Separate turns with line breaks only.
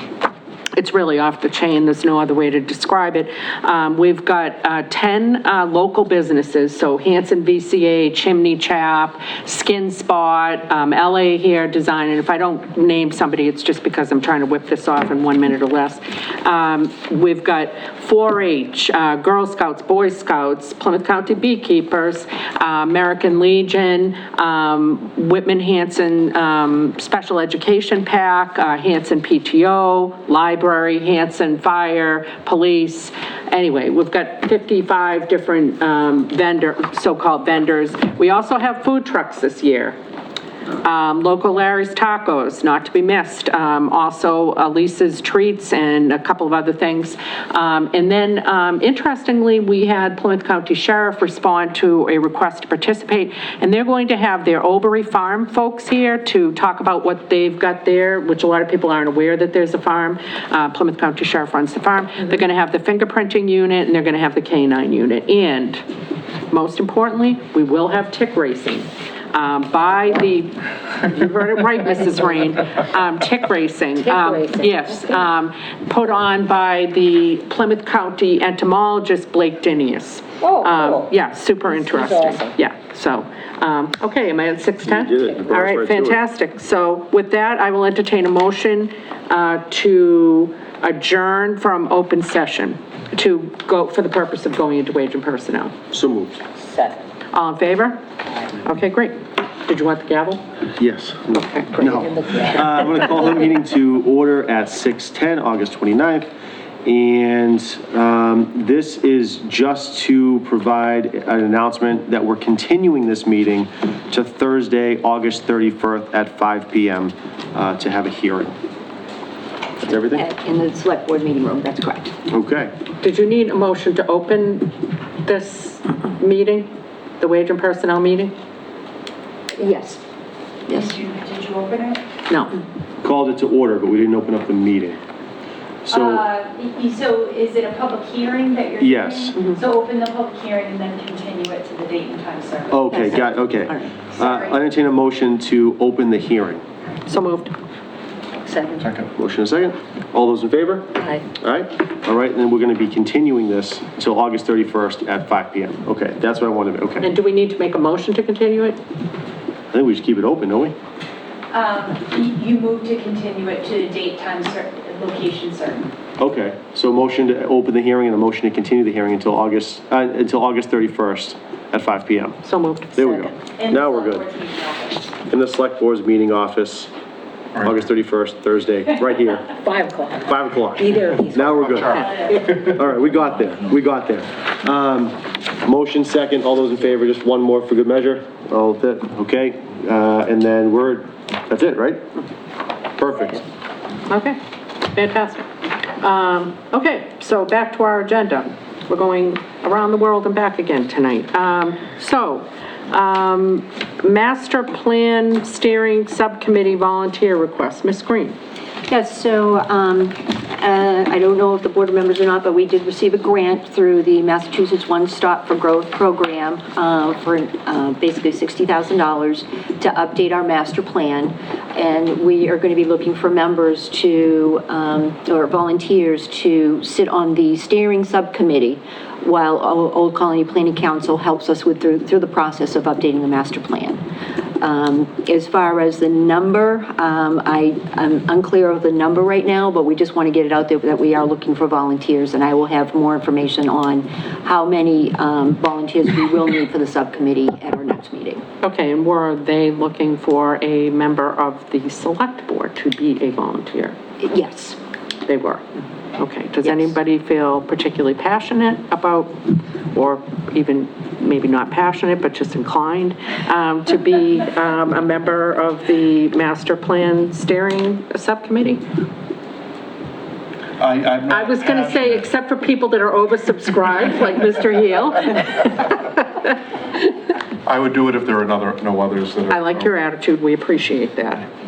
it's really off the chain, there's no other way to describe it. Um, We've got uh, 10 uh, local businesses, so Hanson VCA, Chimney Chap, Skin Spot, um, LA Hair Design, and if I don't name somebody, it's just because I'm trying to whip this off in one minute or less. Um, We've got 4-H, uh, Girl Scouts, Boy Scouts, Plymouth County Beekeepers, uh, American Legion, um, Whitman Hanson um, Special Education Pack, uh, Hanson PTO, Library, Hanson Fire, Police. Anyway, we've got 55 different um, vendor, so-called vendors. We also have food trucks this year. Um, Local Larry's Tacos, not to be missed. Um, Also Elisa's Treats and a couple of other things. Um, And then um, interestingly, we had Plymouth County Sheriff respond to a request to participate. And they're going to have their Oberry Farm folks here to talk about what they've got there, which a lot of people aren't aware that there's a farm. Uh, Plymouth County Sheriff runs the farm. They're going to have the fingerprinting unit and they're going to have the canine unit. And most importantly, we will have tick racing um, by the, you heard it right, Mrs. Rain, um, tick racing. Tick
racing.
Yes, um, put on by the Plymouth County entomologist Blake Dinius.
Oh,
Um,
cool.
Yeah, super interesting.
awesome.
Yeah, so, um, okay, am I at 6:10?
You did it.
All
You brought
right,
us right through it.
fantastic. So with that, I will entertain a motion uh, to adjourn from open session, to go, for the purpose of going into wage and personnel.
So moved.
Second.
All in favor? Okay, great. Did you want the gavel?
Yes. No. Uh, I'm going to call the meeting to order at 6:10, August 29th. And um, this is just to provide an announcement that we're continuing this meeting to Thursday, August 31st at 5 PM uh, to have a hearing. That's everything?
In the select board meeting room, that's correct.
Okay.
Did you need a motion to open this meeting, the wage and personnel meeting?
Yes. Yes.
Did you, did you open it?
No.
Called it to order, but we didn't open up the meeting. So,
Uh, y- y- So is it a public hearing that you're?
Yes. Mm-hmm.
doing? So open the public hearing and then continue it to the date and time certain.
okay, got, okay.
All right.
Uh, I entertain a motion to open the hearing.
So moved.
Second.
Motion and a second. All those in favor?
Aye.
All right, all right, and then we're going to be continuing this till August 31st at 5 PM. Okay, that's what I wanted, to okay.
And do we need to make a motion to continue it?
I think we just keep it open, don't we?
Um, y- You move to continue it to the date, time certain, location certain.
Okay, so motion to open the hearing and a motion to continue the hearing until August, uh, until August 31st at 5 PM.
So moved.
There we go.
And
Now we're
select
good.
board's meeting office.
In the Select Board's meeting office, August 31st, Thursday, right here,
Five o'clock.
5 o'clock.
Either of these.
Now we're good. All right, we got there, we got there. Um, Motion second, all those in favor, just one more for good measure? All of it, okay? Uh, And then we're, that's it, right? Perfect.
Okay, fantastic. Um, Okay, so back to our agenda. We're going around the world and back again tonight. Um, So, um, Master Plan Steering Subcommittee Volunteer Request, Ms. Green.
Yes, so um, uh, I don't know if the board members or not, but we did receive a grant through the Massachusetts One Stop for Growth Program uh, for uh, basically $60,000 to update our master plan. And we are going to be looking for members to, um, or volunteers to sit on the steering subcommittee while O- Old Colony Planning Council helps us with, through through the process of updating the master plan. Um, As far as the number, um, I, I'm unclear of the number right now, but we just want to get it out there that we are looking for volunteers, and I will have more information on how many um, volunteers we will need for the subcommittee at our next meeting.
Okay, and were they looking for a member of the select board to be a volunteer?
Yes,
They were. Okay, does
Yes.
anybody feel particularly passionate about, or even maybe not passionate, but just inclined um, to be um, a member of the master plan steering subcommittee?
I, I'm
I
not
was going to say,
passionate.
except for people that are oversubscribed, like Mr. Heel.
I would do it if there were another, no others that are.
I like your attitude, we appreciate that.